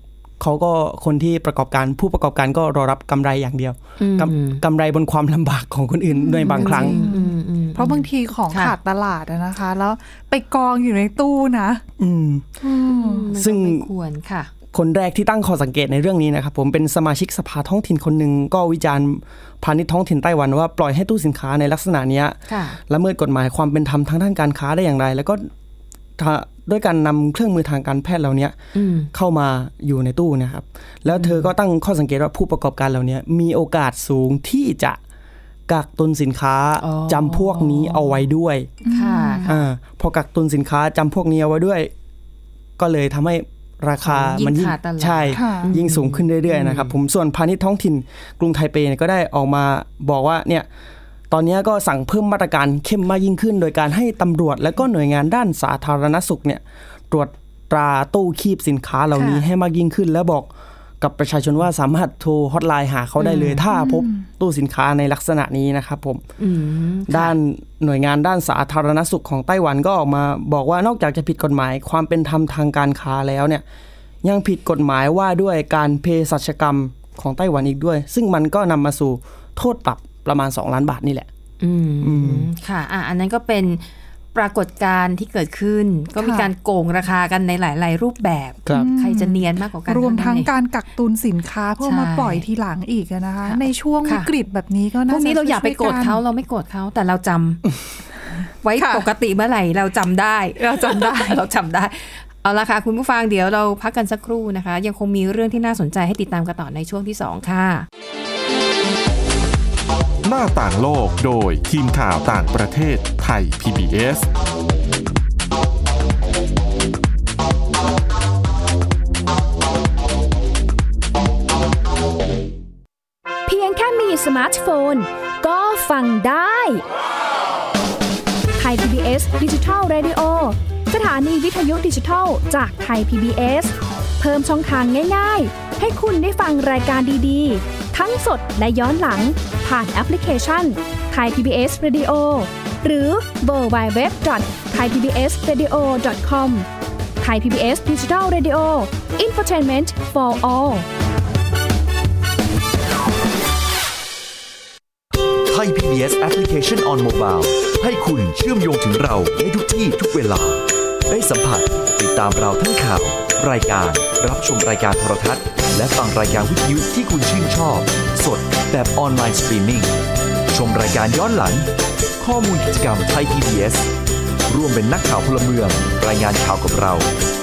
เขาก็คนที่ประกอบการผู้ประกอบการก็รอรับกำไรอย่างเดียว อืม กำกำไรบนความลำบากของคนอื่นด้วยบางครั้ง อืมอืมอืม เพราะบางทีของ ค่ะ ขาดตลาดอะนะคะ แล้วไปกองอยู่ในตู้นะ อืม อืม มันก็ ซึ่ง ไม่ควรค่ะ คนแรกที่ตั้งข้อสังเกตในเรื่องนี้นะครับผมเป็นสมาชิกสภาท้องถิ่นคนหนึ่งก็วิจารณ์พาณิชย์ท้องถิ่นไต้หวันว่าปล่อยให้ตู้สินค้าในลักษณะเนี้ย ค่ะ ละเมิดกฎหมายความเป็นธรรมทางด้านการค้าได้อย่างไร แล้วก็ถ้าด้วยการนำเครื่องมือทางการแพทย์เหล่าเนี้ย อืม เข้ามาอยู่ในตู้นะครับ แล้วเธอก็ตั้งข้อสังเกตว่าผู้ประกอบการเหล่าเนี้ยมีโอกาสสูงที่จะกักตุนสินค้า อ๋อ จำพวกนี้เอาไว้ด้วย ค่ะค่ะ อ่าพอกักตุนสินค้าจำพวกนี้เอาไว้ด้วย ก็เลยทำให้ราคา ของยิ่ง มันยิ่ง ขาดตลาด ใช่ ค่ะ ยิ่งสูงขึ้นเรื่อยๆนะครับผมส่วนพาณิชย์ท้องถิ่นกรุงไทเปเนี่ยก็ได้ออกมาบอกว่าเนี่ยตอนเนี้ยก็สั่งเพิ่มมาตรการเข้มมากยิ่งขึ้น โดยการให้ตำรวจและก็หน่วยงานด้านสาธารณสุขเนี่ยตรวจตราตู้คีบสินค้าเหล่านี้ ค่ะ ให้มากยิ่งขึ้น และบอกกับประชาชนว่าสามารถโทรฮอตไลน์หาเขาได้เลย ถ้าพบตู้สินค้าในลักษณะนี้นะครับผม อืม ด้านหน่วยงานด้านสาธารณสุขของไต้หวันก็ออกมา บอกว่านอกจากจะผิดกฎหมายความเป็นธรรมทางการค้าแล้วเนี่ยยังผิดกฎหมายว่าด้วยการเภสัชกรรมของไต้หวันอีกด้วย ซึ่งมันก็นำมาสู่โทษปรับประมาณ 2 ล้านบาทนี่แหละ อืมค่ะอ่ะ อันนั้นก็เป็นปรากฏการณ์ที่เกิดขึ้น ก็มี ค่ะ การโกงราคากันในหลาย ๆ รูปแบบ ครับ ใครจะเนียนมากกว่ากัน รวมทั้ง เท่านั้นเอ การกักตุนสินค้าเพื่อมา ใช่ ปล่อยทีหลังอีกอะนะคะ ค่ะ ในช่วง ค่ะ วิกฤตแบบนี้ก็ งพ น่าว กนี้ จะ เราอย่าไปโกรธเขา ช่วยน เราไม่โกรธเขาแต่เราจำไว้ ค่ะ ปกติเมื่อไหร่เราจำได้ เราจำได้ เราจำได้ เอาละค่ะ คุณผู้ฟังเดี๋ยวเราพักกันสักครู่นะคะ ยังคงมีเรื่องที่น่าสนใจให้ติดตามกันต่อในช่วงที่สองค่ะ หน้าต่างโลกโดยทีมข่าวต่างประเทศไทย PBS เพียงแค่มีสมาร์ทโฟน ก็ฟังได้ไทย PBS ดิจิทัล Radio สถานีวิทยุดิจิทัลจากไทย PBS เพิ่มช่องทางง่าย ๆ ให้คุณได้ฟังรายการดีๆ ทั้งสดและย้อนหลัง ผ่านแอปพลิเคชันไทย PBS Radio หรือเวอร์บายเว็บไทยพีบีเอสเรดิโอคอมไทยพีบีเอสดิจิทัลเรดิโออินฟอร์ทนเมนต์ for all ไทย PBS Application on Mobile ให้คุณเชื่อมโยงถึงเราในทุกที่ทุกเวลา ได้สัมผัสติดตามเราทั้งข่าว รายการรับชมรายการโทรทัศน์ และฟังรายการวิทยุที่คุณชื่นชอบ สดแบบออนไลน์สตรีมมิ่งชมรายการย้อนหลัง ข้อมูลกิจกรรมไทย PBS ร่วมเป็นนักข่าวพลเมือง รายงานข่าวกับเรา